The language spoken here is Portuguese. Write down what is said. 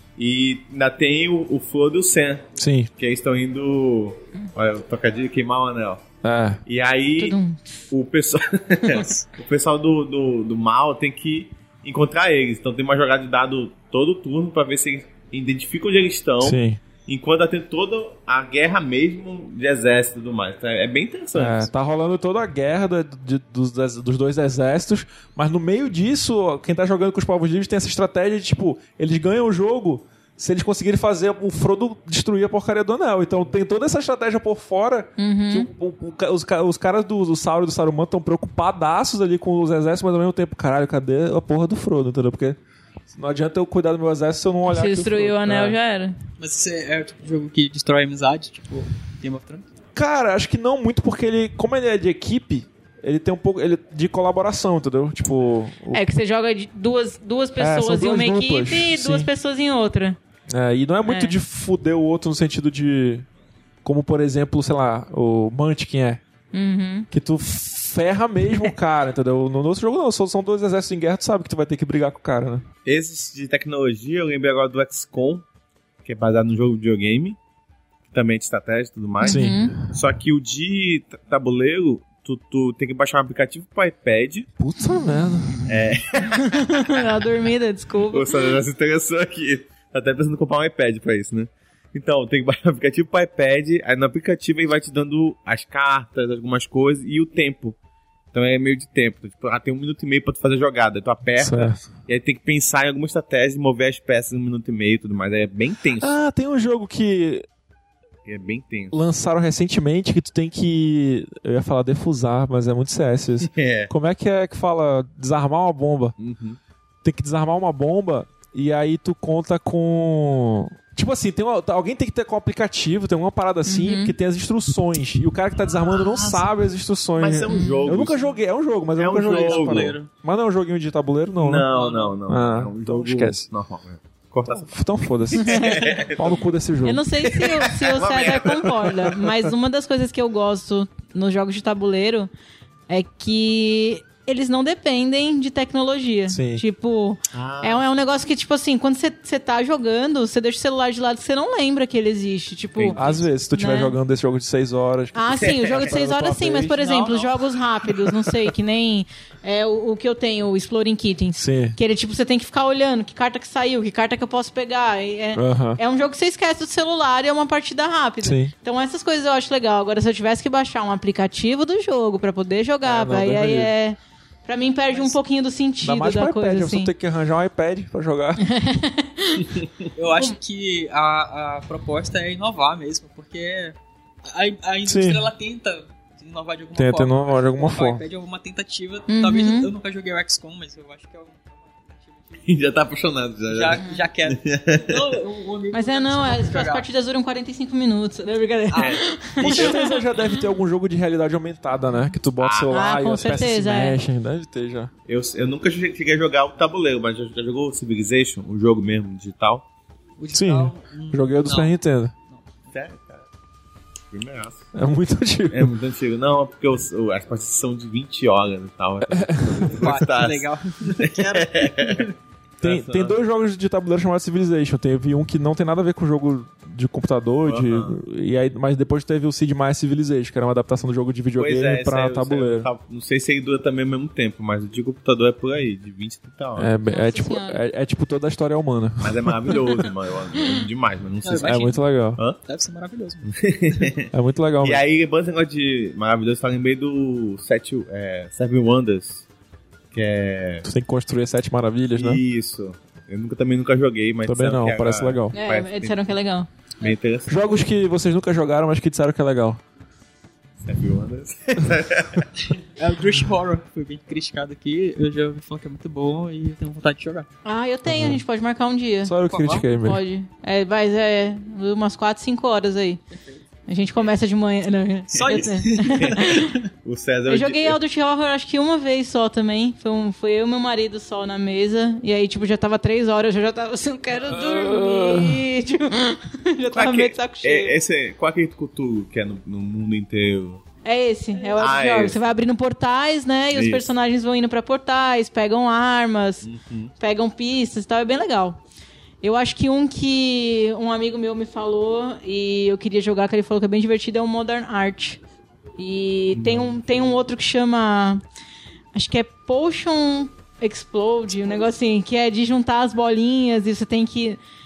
E ainda tem o, o Frodo e o Sam, Sim, que eles estão indo. Olha, tocadilho, queimar o anel. é. E aí Tudum. o pessoal, o pessoal do, do, do mal tem que encontrar eles. Então tem uma jogada de dado todo turno pra ver se eles identificam onde eles estão. Sim. Enquanto ela tem toda a guerra mesmo de exército e tudo mais. Então, é bem É, interessante. tá rolando toda a guerra da- de- dos, des- dos dois exércitos, mas no meio disso, ó, quem tá jogando com os povos livres tem essa estratégia de tipo, eles ganham o jogo se eles conseguirem fazer o Frodo destruir a porcaria do anel. Então tem toda essa estratégia por fora que Uhum. o- o- o ca- os, ca- os caras do, do Sauron e do Saruman estão preocupadaços ali com os exércitos, mas ao mesmo tempo, caralho, cadê a porra do Frodo, entendeu? Porque não adianta eu cuidar do meu exército se eu não olhar Se aqui destruiu o Frodo. anel, É. já era. Mas esse é o tipo de jogo que destrói a amizade, tipo Game of Thrones. Cara, acho que não muito, porque ele, como ele é de equipe, ele tem um pouco ele, de colaboração, entendeu? Tipo, o- É que você joga de duas, duas É, são pessoas em duas uma duplas, equipe e duas sim. pessoas em outra. é, e não é muito É. de fuder o outro no sentido de. Como, por exemplo, sei lá, o Munchkin é. Uhum. Que tu ferra mesmo o cara, entendeu? No nosso jogo não, só são dois exércitos em guerra, tu sabe que tu vai ter que brigar com o cara, né? Esses de tecnologia, eu lembrei agora do XCOM, que é baseado no jogo de videogame. que Também é de estratégia e tudo mais. Uhum. Só que o de t- tabuleiro, tu, tu tem que baixar um aplicativo pro iPad. Puta merda. Dá uma dormida, desculpa. Ou seja, já se interessou aqui. Tá até pensando em comprar um iPad pra isso, né? Então, tem que baixar um aplicativo pro iPad. Aí no aplicativo ele vai te dando as cartas, algumas coisas e o tempo. Então é meio de tempo. Tipo, ah, tem um minuto e meio pra tu fazer a jogada. Aí Tu aperta. Certo. E aí tem que pensar em alguma estratégia e mover as peças em um minuto e meio e tudo mais. Aí É bem tenso. Ah, tem um jogo que É bem tenso. lançaram recentemente que tu tem que. Eu ia falar defusar, mas é muito CS isso. É. Como é que é que fala desarmar uma bomba? Uhum. tem que desarmar uma bomba e aí tu conta com. Tipo assim, tem uma- alguém tem que ter com o aplicativo, tem uma parada assim, Uhum. que tem as instruções. E o cara que tá desarmando não sabe as instruções. Mas é um jogo. Eu nunca joguei, é um jogo, mas eu É nunca um joguei. essa jogo. parada. Mas não é um joguinho de tabuleiro, não, né? Não, não, não. Ah, é um então jogo esquece. Normal. né? Corta essa. Então foda-se. Pau no cu desse jogo. Eu não sei se, o- se o César concorda, mas uma das coisas que eu gosto nos jogos de tabuleiro é que eles não dependem de tecnologia. Sim. Tipo, Ah. é, um, é um negócio que, tipo assim, quando você- você tá jogando, você deixa o celular de lado, você não lembra que ele existe. Tipo, Sim. Às vezes, se tu estiver Né? jogando esse jogo de 6 horas. que ah, tu- sim, o jogo de Faz 6 a horas tua sim, mas, por vez. exemplo, não. jogos rápidos, não sei, que nem é, o, o que eu tenho, o Exploring Kittens. Sim. Que ele, tipo, você tem que ficar olhando que carta que saiu, que carta que eu posso pegar. e É, Aham. é um jogo que você esquece do celular e é uma partida rápida. Sim. Então essas coisas eu acho legal. Agora, se eu tivesse que baixar um aplicativo do jogo pra poder É, jogar, não, aí, Deus me aí livre. é. Pra mim perde um pouquinho do Ainda sentido mais pra da iPad, coisa, você assim. tem que arranjar um iPad pra jogar. Eu acho que a, a proposta é inovar mesmo, porque a, a indústria Sim. ela tenta inovar de alguma Tenta forma. inovar de alguma o forma. iPad é uma tentativa, Uhum. talvez eu nunca joguei o XCOM, mas eu acho que é uma tentativa de... Já tá apaixonado. Já, já. Já, Né? já quero. Não, um amigo Mas é, meu chamou não, é, pra as jogar. partidas duram 45 minutos. Não é brincadeira. Com certeza já deve ter algum jogo de realidade aumentada, né? Que tu bota o celular Ah, e com as peças se certeza, é. mexem. Deve ter já. Eu, eu nunca che- cheguei a jogar o tabuleiro, mas já, já jogou o Civilization, o jogo mesmo, digital? O digital, hum, Joguei o do não. Super Nintendo. Sério, cara. Primeiraço. É muito antigo. É muito antigo. Não, é porque os- o- as partes são de 20 horas e É, tal. Pá, que Gostasse. legal. tem, tem dois jogos de tabuleiro chamados Civilization. Teve um que não tem nada a ver com o jogo de computador, Aham. de, e aí, mas depois teve o Sid Meier's Civilization, que era uma adaptação do jogo de videogame isso aí, pra isso aí, tabuleiro. tá- não sei se ele dura também ao mesmo tempo, mas o de computador é por aí, de 20 e 30 horas. É, bem- é Nossa tipo, Senhora. é- é tipo toda a história humana. Mas é maravilhoso, mano. Eu amo demais, mas não sei Não, se É Imagina. muito legal. Deve ser maravilhoso. É muito legal. E mesmo. aí, lembrando esse negócio de maravilhoso, eu lembrei do Sete, é, Seven Wonders, que é... Tu tem que construir as sete maravilhas, né? Isso. Eu nunca, também nunca joguei, mas... Também disseram não, que era parece legal. É, Parece eles disseram que é legal. Bem interessante, Jogos que vocês nunca jogaram, mas que disseram que é legal. Seven Wonders. É o Drush Horror, que foi bem criticado aqui. Eu já ouvi falar que é muito bom e eu tenho vontade de jogar. Ah, eu tenho, a gente pode marcar um dia. Uhum. Só eu que Qual? critiquei mesmo. Pode. É, mas é umas 4, 5 horas aí. A gente começa de manhã. Não, Só eu- isso. O César... Eu joguei Eldritch Horror acho que uma vez só também. Foi, um- foi eu e meu marido só na mesa. E aí, tipo, já tava três horas, eu já tava assim, eu quero dormir. Tipo, já Qual tava é meio Ah. que- de saco cheio. é, esse, qual é aquele Cthulhu que é no, no mundo inteiro? É esse, é o Ah, Eldritch Horror. esse. Você vai abrindo portais, né? E os Isso. personagens vão indo pra portais, pegam armas, Uhum. pegam pistas e tal. É bem legal. Eu acho que um que um amigo meu me falou e eu queria jogar, que ele falou que é bem divertido, é o Modern Art. E tem um, tem um outro que chama. Acho que é Potion Explode, um negócio assim, que é de juntar as bolinhas e você tem que.